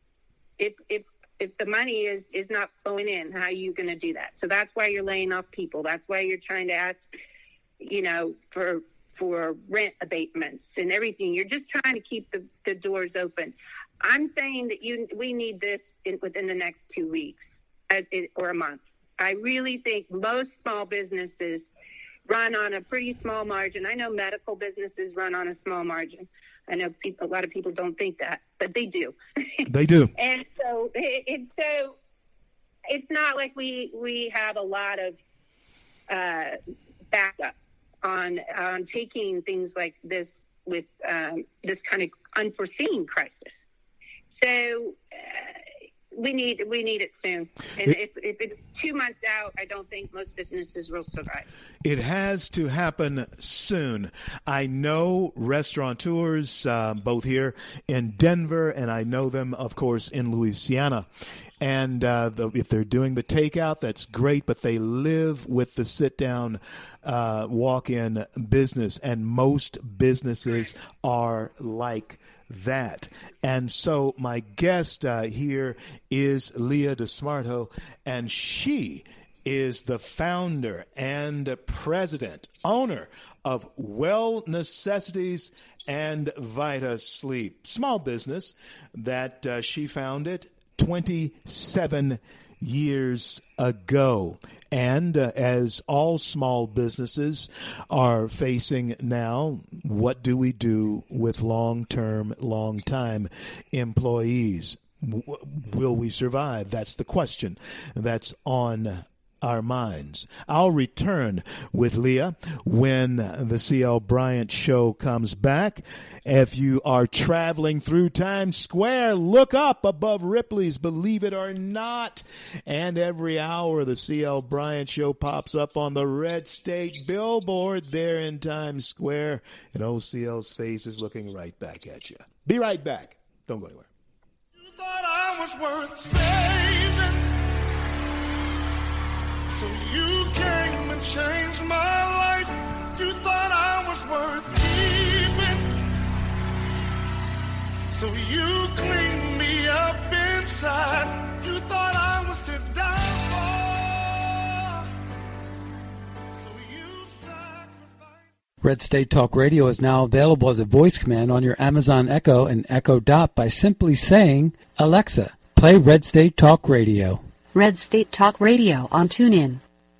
if if if the money is is not flowing in, how are you going to do that? So that's why you're laying off people. That's why you're trying to ask, you know, for for rent abatements and everything. You're just trying to keep the, the doors open. I'm saying that you we need this in, within the next two weeks uh, or a month. I really think most small businesses run on a pretty small margin. I know medical businesses run on a small margin. I know people, a lot of people don't think that, but they do. They do. and so it, it's so it's not like we we have a lot of uh, backup on on taking things like this with um, this kind of unforeseen crisis. So uh, we need we need it soon. And if, if it's two months out, I don't think most businesses will survive. It has to happen soon. I know restaurateurs, uh, both here in Denver, and I know them, of course, in Louisiana. And uh, the, if they're doing the takeout, that's great, but they live with the sit down, uh, walk in business, and most businesses are like that. And so my guest uh, here is Leah Desmarto, and she is the founder and president, owner of Well Necessities and Vita Sleep, small business that uh, she founded 27 years ago. And uh, as all small businesses are facing now, what do we do with long term, long time employees? W- will we survive? That's the question that's on our minds. I'll return with Leah when the CL Bryant show comes back. If you are traveling through Times Square, look up above Ripley's, believe it or not. And every hour, the CL Bryant show pops up on the Red State billboard there in Times Square. And OCL's face is looking right back at you. Be right back. Don't go anywhere. You thought I was worth saving. So you came and changed my life. You thought I was worth keeping. So you cleaned me up inside. You thought I was to die. Red State Talk Radio is now available as a voice command on your Amazon Echo and Echo Dot by simply saying, Alexa, play Red State Talk Radio. Red State Talk Radio on TuneIn.